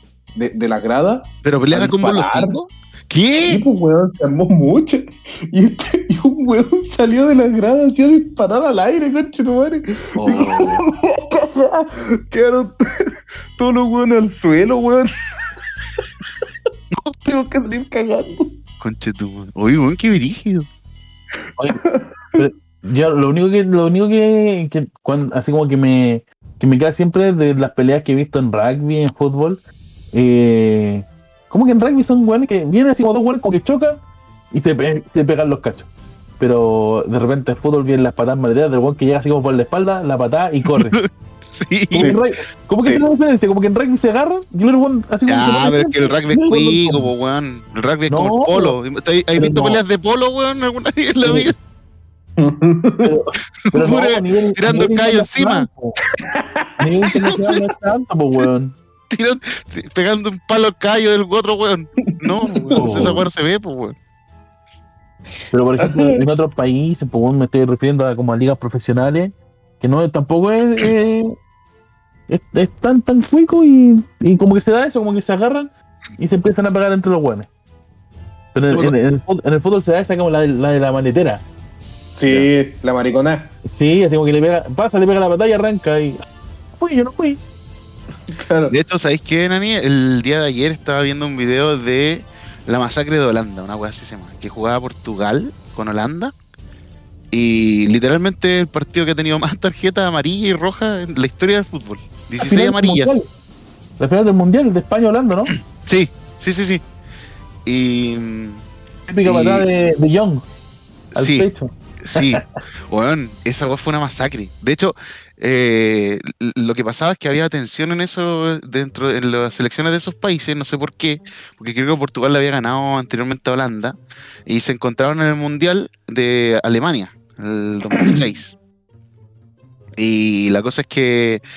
de, de la grada. Pero pelear Al con vos los parar. tipos. ¿Qué? Y pues hueón se armó mucho. Y, este- y un hueón salió de la grada así a disparar al aire, conche tu madre. Oh, Quedaron todos los hueones al suelo, hueón. No tengo que salir cagando. conche tu madre. Oye, weón, qué brígido. Yo lo único que, lo único que, que cuan- así como que me, que me queda siempre de las peleas que he visto en rugby, en fútbol, eh, como que en rugby son weones que vienen así como dos weones como que chocan y se, pe- se pegan los cachos. Pero de repente en fútbol vienen las patadas madereras del weón que llega así como por la espalda, la patada y corre. Sí. Como que, en rugby- como que Sí. tiene una diferencia, como que en rugby se agarran y el otro weón así como Ya, se Ah, pero es que el rugby es No, no, cuico, no. po, weón. El rugby es No, como el polo. ¿Has has pero visto no. peleas de polo, weón, alguna vez en la Sí. vida? Pero no, Pure, a nivel- tirando a nivel el callo internacional, encima. po. A nivel internacional no es tanto, po, weón. Tiran- t- pegando un palo al callo del otro, weón. No, weón, esa weón se ve, pues, weón. Pero por ejemplo, en otros países, pues, bueno, me estoy refiriendo a como a ligas profesionales, que no tampoco es, eh, es, es tan tan cuico y, y como que se da eso, como que se agarran y se empiezan a pagar entre los buenos. Pero en, en- en el, fut- en el fútbol se da esta como la, de- la de la maletera. Sí, la maricona. Sí, así como que le pega, pasa, le pega la batalla, arranca y. "Ah, Fui, yo no fui. Claro. De hecho, ¿sabéis qué, Nani? El día de ayer estaba viendo un video de la masacre de Holanda, una weá así se llama, que jugaba Portugal con Holanda. Y literalmente el partido que ha tenido más tarjetas amarillas y rojas en la historia del fútbol. 16 Final amarillas. del Mundial. La final del mundial de España Holanda, ¿no? Sí, sí, sí, sí. Y. mm, Típica Y- patada de, de Young al sí, pecho. Sí, weón, esa weá fue una masacre. De hecho, eh, l- lo que pasaba es que había tensión en eso dentro de las selecciones de esos países, no sé por qué, porque creo que Portugal le había ganado anteriormente a Holanda y se encontraron en el Mundial de Alemania, el 2006. Y la cosa es que